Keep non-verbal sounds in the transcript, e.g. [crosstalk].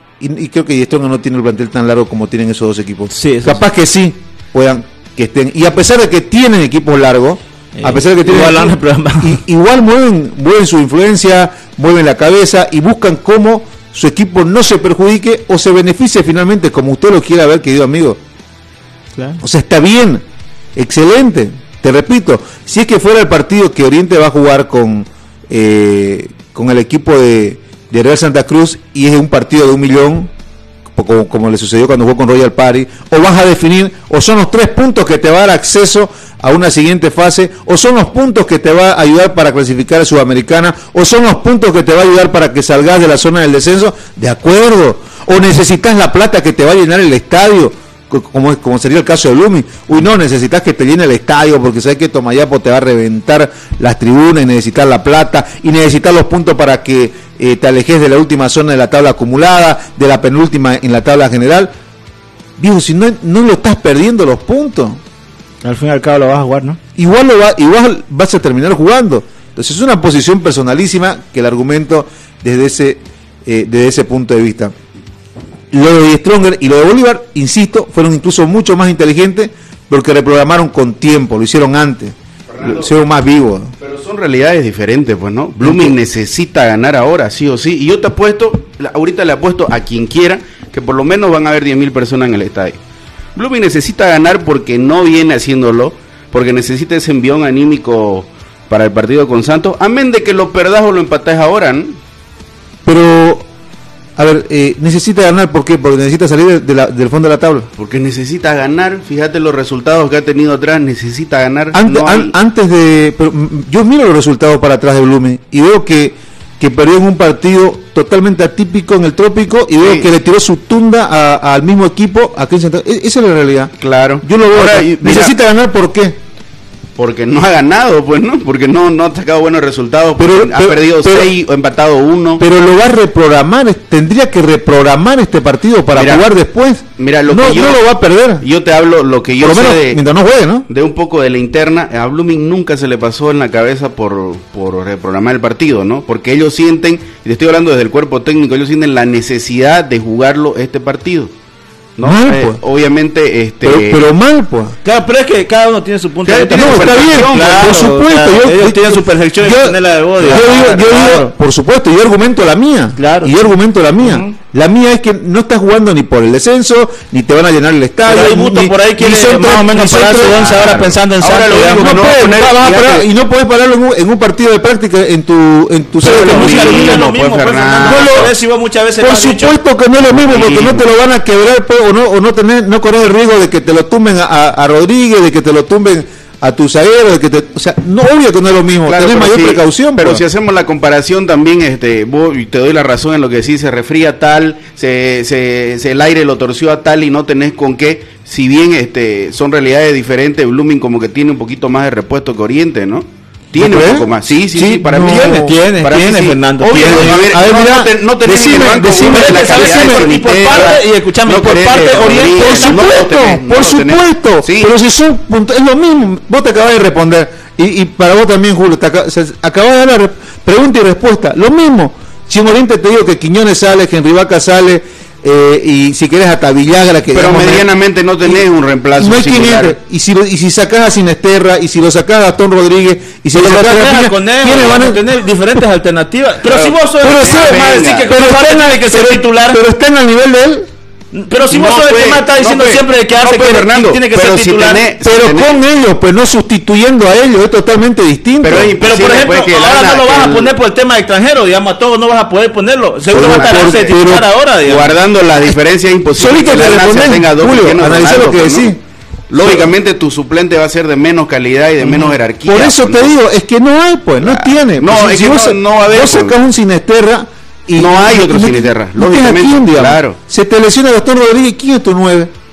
y, y, creo que Diestrona no tiene el plantel tan largo como tienen esos dos equipos. Sí, Capaz sí. que sí puedan que estén. Y a pesar de que tienen equipos largos, a pesar de que tienen igual, equipos, y, igual mueven, mueven su influencia, mueven la cabeza y buscan cómo su equipo no se perjudique o se beneficie finalmente, como usted lo quiera ver, querido amigo. O sea, está bien, excelente. Te repito, si es que fuera el partido que Oriente va a jugar con, eh, con el equipo de, de, Real Santa Cruz y es un partido de un millón, como, como, le sucedió cuando jugó con Royal Party, o vas a definir, o son los tres puntos que te va a dar acceso a una siguiente fase, o son los puntos que te va a ayudar para clasificar a Sudamericana, o son los puntos que te va a ayudar para que salgas de la zona del descenso, de acuerdo, o necesitas la plata que te va a llenar el estadio, como, como sería el caso de Blooming. Uy, no, necesitas que te llene el estadio porque sabes que Tomayapo te va a reventar las tribunas y necesitas la plata y necesitas los puntos para que eh, te alejes de la última zona de la tabla acumulada, de la penúltima en la tabla general. Digo, si no, no lo estás perdiendo los puntos. Al fin y al cabo lo vas a jugar, ¿no? Igual, lo va, igual vas a terminar jugando. Entonces es una posición personalísima que el argumento desde ese, eh, desde ese punto de vista lo de Stronger y lo de Bolívar, insisto, fueron incluso mucho más inteligentes porque reprogramaron con tiempo, lo hicieron antes, Fernando, lo hicieron más vivo. Pero son realidades diferentes, pues, ¿no? Blooming necesita ganar ahora, sí o sí. Y yo te apuesto, ahorita le apuesto a quien quiera, que por lo menos van a haber 10.000 personas en el estadio. Blooming necesita ganar porque no viene haciéndolo, porque necesita ese envión anímico para el partido con Santos, amén de que lo perdás o lo empatás ahora, ¿no? Pero a ver, eh, necesita ganar, ¿por qué? Porque necesita salir de, la, del fondo de la tabla. Porque necesita ganar, fíjate los resultados que ha tenido atrás, necesita ganar. Antes, no an, antes de. Pero, yo miro los resultados para atrás de Blumen y veo que, que perdió en un partido totalmente atípico en el trópico y veo sí. que le tiró su tunda a, a, al mismo equipo en Santa e, Esa es la realidad. Claro. Yo lo veo. Ahora, necesita ganar, ¿por qué? Porque no ha ganado, pues no, porque no, no ha sacado buenos resultados, pero, ha perdido pero, seis o empatado uno. Pero lo va a reprogramar, tendría que reprogramar este partido para mira, jugar después. Mira, lo no, que yo, no lo va a perder. Yo te hablo lo que yo Por sé menos, de, mientras no juegue, ¿no? de un poco de la interna, a Blooming nunca se le pasó en la cabeza por, por reprogramar el partido, ¿no? Porque ellos sienten, y te estoy hablando desde el cuerpo técnico, ellos sienten la necesidad de jugarlo este partido. ¿No? Mal, Eh, pues. obviamente, este. Pero, pero mal, pues. Claro, pero es que cada uno tiene su punto Claro, de vista. tiene No, su está bien, perfección, claro, por supuesto. claro, yo, ellos tienen su perfección yo- la de vos, yo digo- yo Claro. digo, por supuesto, yo argumento la mía. Claro. Y yo argumento la mía. La mía es que no estás jugando ni por el descenso, ni te van a llenar el estadio. Pero hay por ahí son más o menos parar su once ahora pensando en Ahora Santos. que no no va a puedes, poner- vas a fíjate. parar- y no puedes pararlo en un, en un partido de práctica en tu en tu Pero sede lo mismo. No que no es lo mismo, porque Sí. no te lo van a quebrar pues, o no, o no tener, no correr el riesgo de que te lo tumben a, a- Rodríguez, de que te lo tumben a tu zaguero, de que te, o sea, no obvio que no es lo mismo, Claro, tenés mayor si- precaución. Pero pues. si hacemos la comparación también, este, vos- y te doy la razón en lo que decís, se refría tal, se, se, se- el aire lo torció a tal y no tenés con qué, si bien este, son realidades diferentes, Blooming como que tiene un poquito más de repuesto que Oriente, ¿no? Tiene ¿No un poco más. Sí, sí, para mí Tiene, tiene, tiene. Fernando, Obvio, a ver, no, te- decime, decime, uno de la ¿sabes calidad qué? de Y por parte- y escúchame, no por parte Oriente, Por supuesto, por supuesto. Pero si son es lo mismo. Vos te acabas de responder. Y, y para vos también, Julio, te acabas, de dar la pregunta y respuesta. Lo mismo. Si en Oriente te digo que Quiñones sale, que Henry Vaca sale, eh, y si querés hasta Villagra, que Pero digamos, medianamente no tenés y- un reemplazo No hay quien singular. entre. Y si, lo- y si sacás a Sinesterra, y si lo sacás a Gastón Rodríguez, y si Pero lo sacás a ¿quiénes van a tener diferentes alternativas. Pero si vos sos Pero el sí, que venga. pero están tiene que pero- titular. Pero están al nivel de él. Pero si vos No, sos el que más está diciendo siempre de que no, hace que Fernando, tiene que pero ser si titular. tenés- Pero tenés- con ellos, pues no sustituyendo a ellos, es totalmente distinto. Pero es Pero imposible, por ejemplo, pues, que ahora Lana- no lo vas que a poner por el tema de extranjero, digamos, a todos no vas a poder ponerlo. Seguro va a estar de titular pero- ahora, digamos. Guardando las [laughs] diferencias es imposible Solito que te Lana respondés, tenga dos Julio, lo que ¿no? decís. Lógicamente tu suplente va a ser de menos calidad y de menos jerarquía. Por eso te digo, es que no hay, pues, no Claro. tiene. No, Pues, es que vos, no- no va a haber, Vos pues. sacás un Sinesterra y. No hay otro y Sinisterra, no tienes a lógicamente, quién, claro. Se te lesiona Gastón Rodríguez, ¿quién es tu nueve?